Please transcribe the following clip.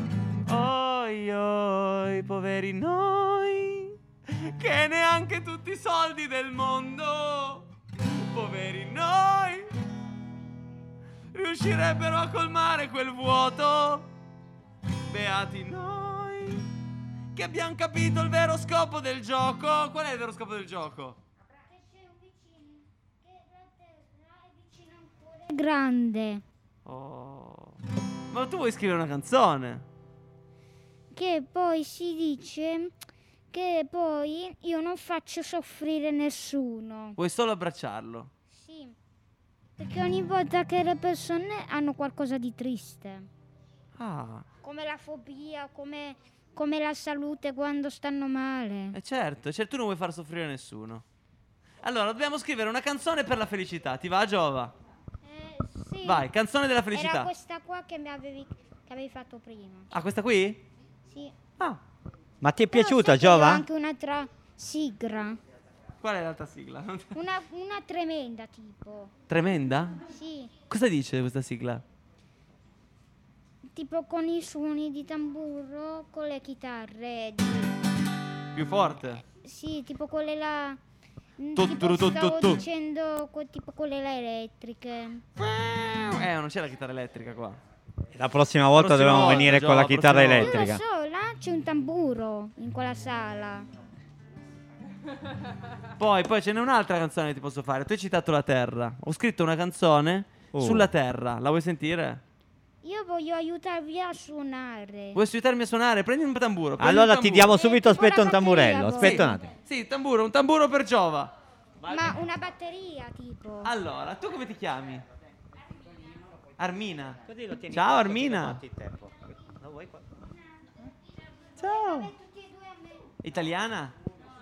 oi oi, poveri noi, che neanche tutti i soldi del mondo, poveri noi, riuscirebbero a colmare quel vuoto. Beati noi che abbiamo capito il vero scopo del gioco. Qual è il vero scopo del gioco? Grande. Oh. Ma tu vuoi scrivere una canzone? Che poi si dice che poi io non faccio soffrire nessuno. Vuoi solo abbracciarlo? Sì. Perché ogni volta che le persone hanno qualcosa di triste. Ah, Come la fobia, come, come la salute quando stanno male. eh certo, certo tu non vuoi far soffrire nessuno. Allora, dobbiamo scrivere una canzone per la felicità. Ti va, Giova? Eh, sì. Vai, canzone della Era felicità. questa qua che mi avevi, che avevi fatto prima. Ah, questa qui? Sì. Ah, Ma ti è Però piaciuta, sai che io ho Giova? anche un'altra sigla. Qual è l'altra sigla? Una, una tremenda tipo. Tremenda? Sì. Cosa dice questa sigla? Tipo con i suoni di tamburo, con le chitarre. Di... Più forte. Sì, tipo quelle là. mm, Tu, tu, Tipo tu, stavo tu. dicendo que- tipo quelle là elettriche. Eh, non c'è la chitarra elettrica qua. La prossima prossima volta dobbiamo volta, venire con Giova, la chitarra prossima Non lo elettrica. so, là c'è un tamburo in quella sala. Poi, poi ce n'è un'altra canzone che ti posso fare. Tu hai citato la terra. Ho scritto una canzone Oh. sulla terra. La vuoi sentire? Io voglio aiutarvi a suonare. Vuoi aiutarmi a suonare? Prendi un tamburo. prendi un Allora ti tamburo. diamo Eh, subito, tipo aspetta la un tamburello, batteria, aspetta un Sì. attimo. Sì, tamburo, un tamburo per Giova. Ma una batteria tipo. Ah, Allora, tu come ti chiami? Armina. Ciao Armina. Ciao. Italiana?